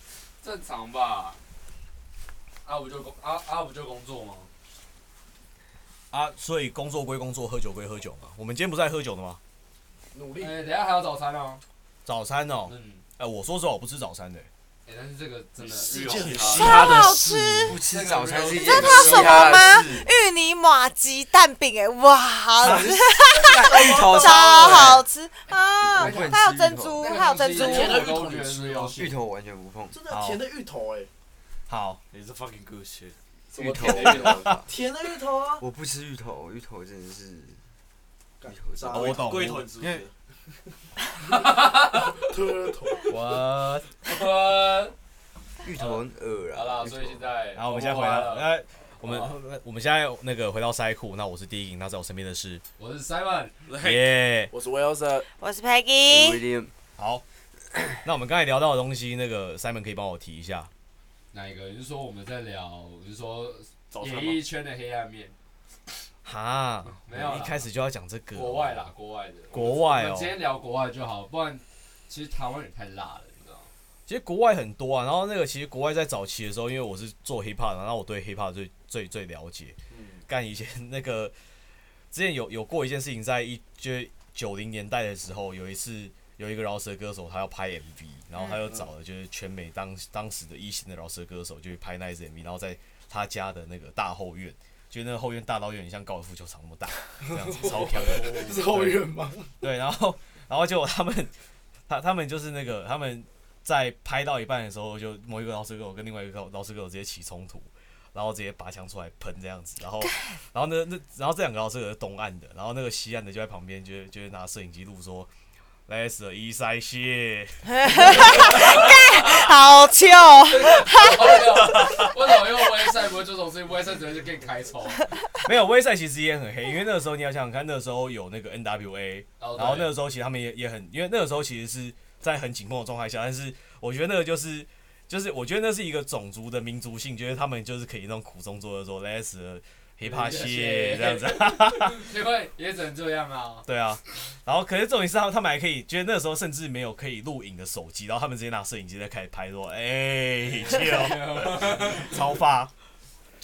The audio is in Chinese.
正常吧？啊，不就工啊啊不就工作吗？啊。所以工作归工作，喝酒归喝酒嘛。我们今天不是在喝酒的吗？努哎、力。等一下还有早餐哦。早餐哦、嗯，哎、我说实话，我不吃早餐的、哎、但是这个真的一件很啊稀超他的好事吃，啊不吃早餐是一你件知道它很什嘻哈么吗的事芋泥马吉蛋饼，哎，哇，好吃，芋头超好吃啊！我不能还有吃芋珍头珠，那个还有东珍西珠，以前的芋头我都觉得是游戏芋头完全不碰，真的甜的芋头哎、好，你是 fucking good shit。什芋么头 甜的芋头？甜的芋头啊！我不吃芋头，芋头真的是干芋头渣渣哦哦我懂龟臀是不因 是特为？头，我，呃芋头很恶 好啊啦，。芋头所以现在，然后我们现在回到，了。哎，我们我们现在那个回到塞库，那我是第一个，那在我身边的是我是 Simon，耶。我是啊 Wilson，我是我 Peggy，有点好， 那我们刚才聊到的东西，那个 Simon 可以帮我提一下。哪一个？你是说我们在聊，你是说早餐演吗？艺圈的黑暗面？哈，没有啦一开始就要讲这个国外啦，，国外的。国外我哦们，今天聊国外就好，不然其实台湾也太辣了，你知道吗？ 其实国外很多啊。然后那个其实国外在早期的时候，因为我是做 hip hop，的然后我对 hip hop 最最最了解。干以前那个之前有有过一件事情，在一就是九零年代的时候，有一次有一个饶舌歌手他要拍 MV，然后他又找了就是全美当当时的一线的饶舌歌手就去拍那一支 MV，然后在他家的那个大后院，就那个后院大到有点像高尔夫球场那么大，这样子超强的。这是后院吗？对，然后然后结果他们他他们就是那个他们在拍到一半的时候，就某一个老师给我跟另外一个老师给我直接起冲突，然后直接拔枪出来喷这样子，然后然后呢那然后这两个老师是东岸的，然后那个西岸的就在旁边就就是拿摄影机录说。来死一塞谢，好糗，哦为什么因为威赛不会做这种事情？威赛只会就更开抽。 没有威赛其实也很黑，因为那个时候你要想想看，那个时候有那个 NWA，然哦后然后那对个时候其实他们也也很，因为那个时候其实是在很紧绷的状态下，但是我觉得那个就是就是我觉得那是一个种族的民族性，觉得他们就是可以那种苦中作乐说 let's hip shit 谢这样子， 因为也只能这样啊。对啊。然后可是重点是他们他们还可以，觉得那个时候甚至没有可以录影的手机，然后他们直接拿摄影机在开始拍说，哎、chill 超发，